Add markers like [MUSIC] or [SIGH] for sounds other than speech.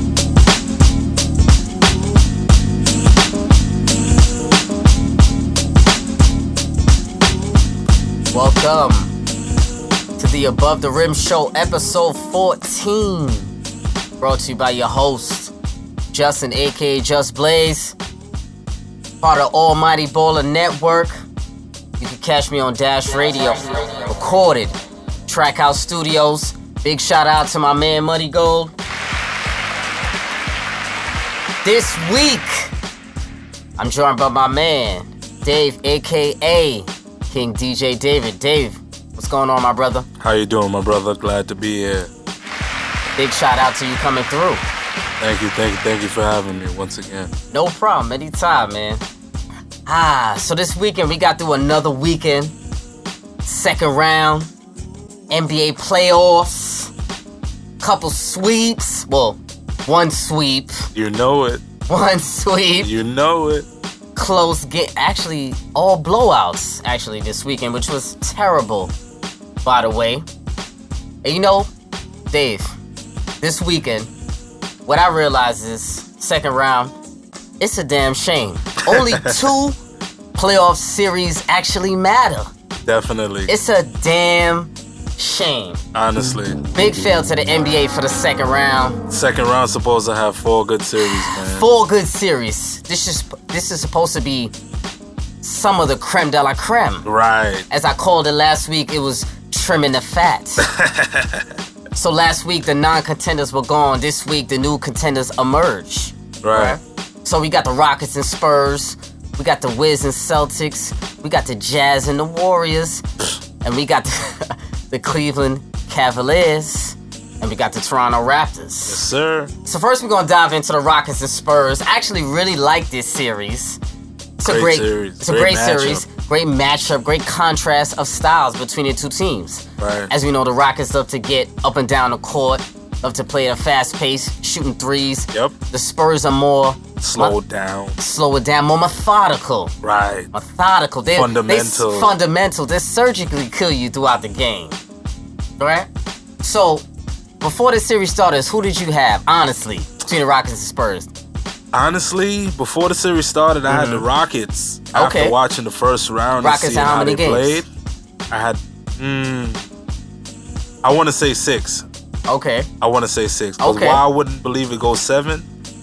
Welcome to the Above the Rim Show, episode 14. Brought to you by your host, Justin, aka Just Blaze, part of Almighty Bowler Network. You can catch me on Dash Radio, recorded, Trackhouse Studios. Big shout out to my man Muddy Gold. This week, I'm joined by my man, Dave, aka King DJ David. Dave, what's going on, my brother? How you doing, my brother? Glad to be here. Big shout out to you coming through. Thank you, thank you, thank you for having me once again. No problem, anytime, man. Ah, so this weekend we got through another weekend. Second round, NBA playoffs, couple sweeps. Well, one sweep, [LAUGHS] You know it. one sweep. You know it. close get actually all blowouts actually this weekend which was terrible by the way and you know dave this weekend what i realized is second round it's a damn shame only two playoff series actually matter Definitely. it's a damn shame Honestly. big fail to the nba for the second round Second round supposed to have four good series, man. four good series this is this is supposed to be some of the creme de la creme Right. as I called it last week, it was trimming the fat. so last week the non-contenders were gone. This week the new contenders emerge. Right. So we got the Rockets and Spurs, we got the Wiz and Celtics, we got the Jazz and the Warriors, and we got [LAUGHS] the, the Cleveland Cavaliers, and we got the Toronto Raptors. Sir. So first we're gonna dive into the Rockets and Spurs. I actually really like this series. It's a great, Great series. It's a great, Great series. Great matchup. Great contrast of styles between the two teams. Right. As we know, the Rockets love to get up and down the court, love to play at a fast pace, shooting threes. Yep. The Spurs are more Slow down. slower down, more methodical. Right. Methodical. They, Fundamental. They, fundamental. They surgically kill you throughout the game. Right? So, before this series started, who did you have, honestly, between the Rockets and Spurs? Honestly, before the series started, I had the Rockets. Mm-hmm. Okay. After watching the first round Rockets and had seeing how how, many they games? played, I had, mm, I want to say six. Okay. I want to say six. 'cause Okay. While I wouldn't believe it goes seven,